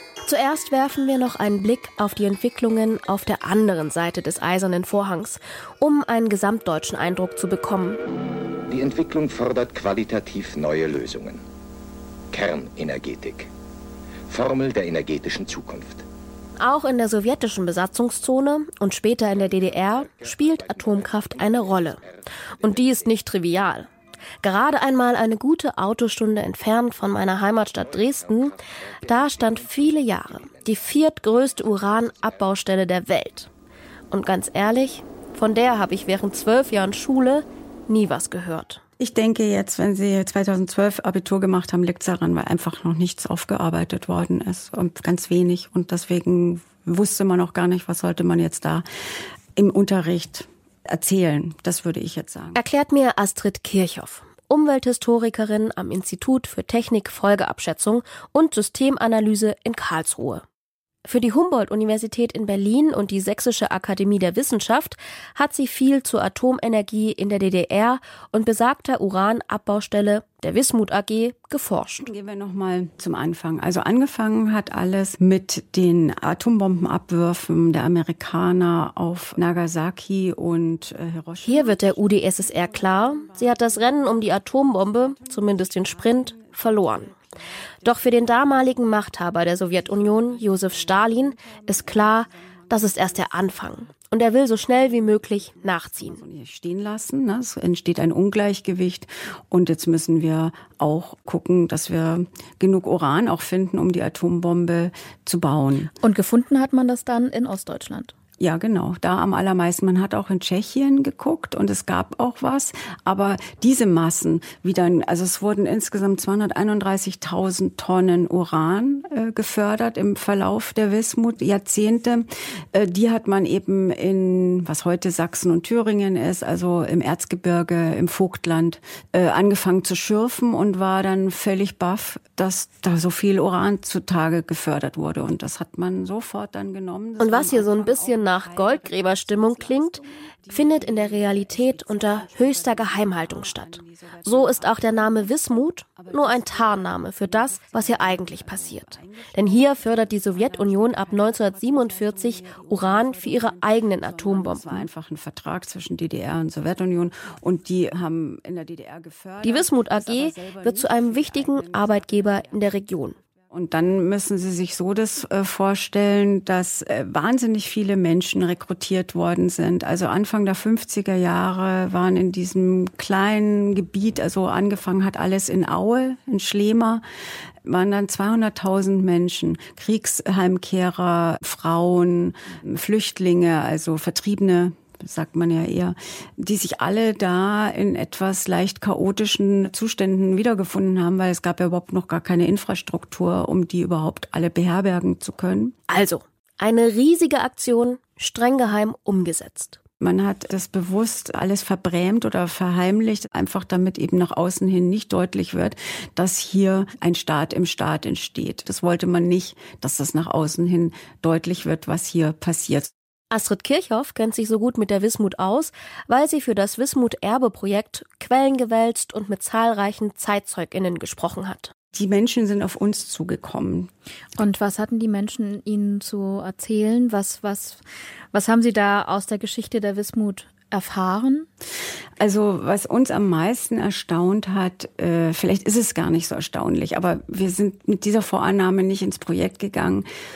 Zuerst werfen wir noch einen Blick auf die Entwicklungen auf der anderen Seite des eisernen Vorhangs, um einen gesamtdeutschen Eindruck zu bekommen. Die Entwicklung fordert qualitativ neue Lösungen. Kernenergetik. Formel der energetischen Zukunft. Auch in der sowjetischen Besatzungszone und später in der DDR spielt Atomkraft eine Rolle. Und die ist nicht trivial. Gerade einmal eine gute Autostunde entfernt von meiner Heimatstadt Dresden, da stand viele Jahre die viertgrößte Uranabbaustelle der Welt. Und ganz ehrlich, von der habe ich während zwölf Jahren Schule nie was gehört. Ich denke jetzt, wenn Sie 2012 Abitur gemacht haben, liegt es daran, weil einfach noch nichts aufgearbeitet worden ist und ganz wenig. Und deswegen wusste man auch gar nicht, was sollte man jetzt da im Unterricht erzählen. Das würde ich jetzt sagen. Erklärt mir Astrid Kirchhoff. Umwelthistorikerin am Institut für Technik, Folgeabschätzung und Systemanalyse in Karlsruhe. Für die Humboldt-Universität in Berlin und die Sächsische Akademie der Wissenschaft hat sie viel zur Atomenergie in der DDR und besagter Uranabbaustelle der Wismut AG geforscht. Gehen wir nochmal zum Anfang. Also angefangen hat alles mit den Atombombenabwürfen der Amerikaner auf Nagasaki und äh, Hiroshima. Hier wird der UdSSR klar, sie hat das Rennen um die Atombombe, zumindest den Sprint, verloren. Doch für den damaligen Machthaber der Sowjetunion, Josef Stalin, ist klar, das ist erst der Anfang. Und er will so schnell wie möglich nachziehen. Stehen lassen, ne? es entsteht ein Ungleichgewicht. Und jetzt müssen wir auch gucken, dass wir genug Uran auch finden, um die Atombombe zu bauen. Und gefunden hat man das dann in Ostdeutschland? Ja, genau. Da am allermeisten. Man hat auch in Tschechien geguckt und es gab auch was. Aber diese Massen, wie dann, also es wurden insgesamt 231.000 Tonnen Uran äh, gefördert im Verlauf der Wismut, Jahrzehnte. Äh, die hat man eben in, was heute Sachsen und Thüringen ist, also im Erzgebirge, im Vogtland, äh, angefangen zu schürfen und war dann völlig baff, dass da so viel Uran zutage gefördert wurde. Und das hat man sofort dann genommen. und was hier so ein bisschen nach Goldgräberstimmung klingt, findet in der Realität unter höchster Geheimhaltung statt. So ist auch der Name Wismut nur ein Tarnname für das, was hier eigentlich passiert. Denn hier fördert die Sowjetunion ab 1947 Uran für ihre eigenen Atombomben. Das war einfach ein Vertrag zwischen DDR und Sowjetunion und die haben in der DDR gefördert. Die Wismut AG wird zu einem wichtigen Arbeitgeber in der Region. Und dann müssen Sie sich so das äh, vorstellen, dass äh, wahnsinnig viele Menschen rekrutiert worden sind. Also Anfang der 50er Jahre waren in diesem kleinen Gebiet, also angefangen hat alles in Aue, in Schlema, waren dann 200.000 Menschen, Kriegsheimkehrer, Frauen, Flüchtlinge, also Vertriebene sagt man ja eher, die sich alle da in etwas leicht chaotischen Zuständen wiedergefunden haben, weil es gab ja überhaupt noch gar keine Infrastruktur, um die überhaupt alle beherbergen zu können. Also, eine riesige Aktion, streng geheim umgesetzt. Man hat das bewusst alles verbrämt oder verheimlicht, einfach damit eben nach außen hin nicht deutlich wird, dass hier ein Staat im Staat entsteht. Das wollte man nicht, dass das nach außen hin deutlich wird, was hier passiert. Astrid Kirchhoff kennt sich so gut mit der Wismut aus, weil sie für das Wismut-Erbe-Projekt Quellen gewälzt und mit zahlreichen ZeitzeugInnen gesprochen hat. Die Menschen sind auf uns zugekommen. Und was hatten die Menschen Ihnen zu erzählen? Was, was, was haben Sie da aus der Geschichte der Wismut erfahren? Also was uns am meisten erstaunt hat, äh, vielleicht ist es gar nicht so erstaunlich, aber wir sind mit dieser Vorannahme nicht ins Projekt gegangen,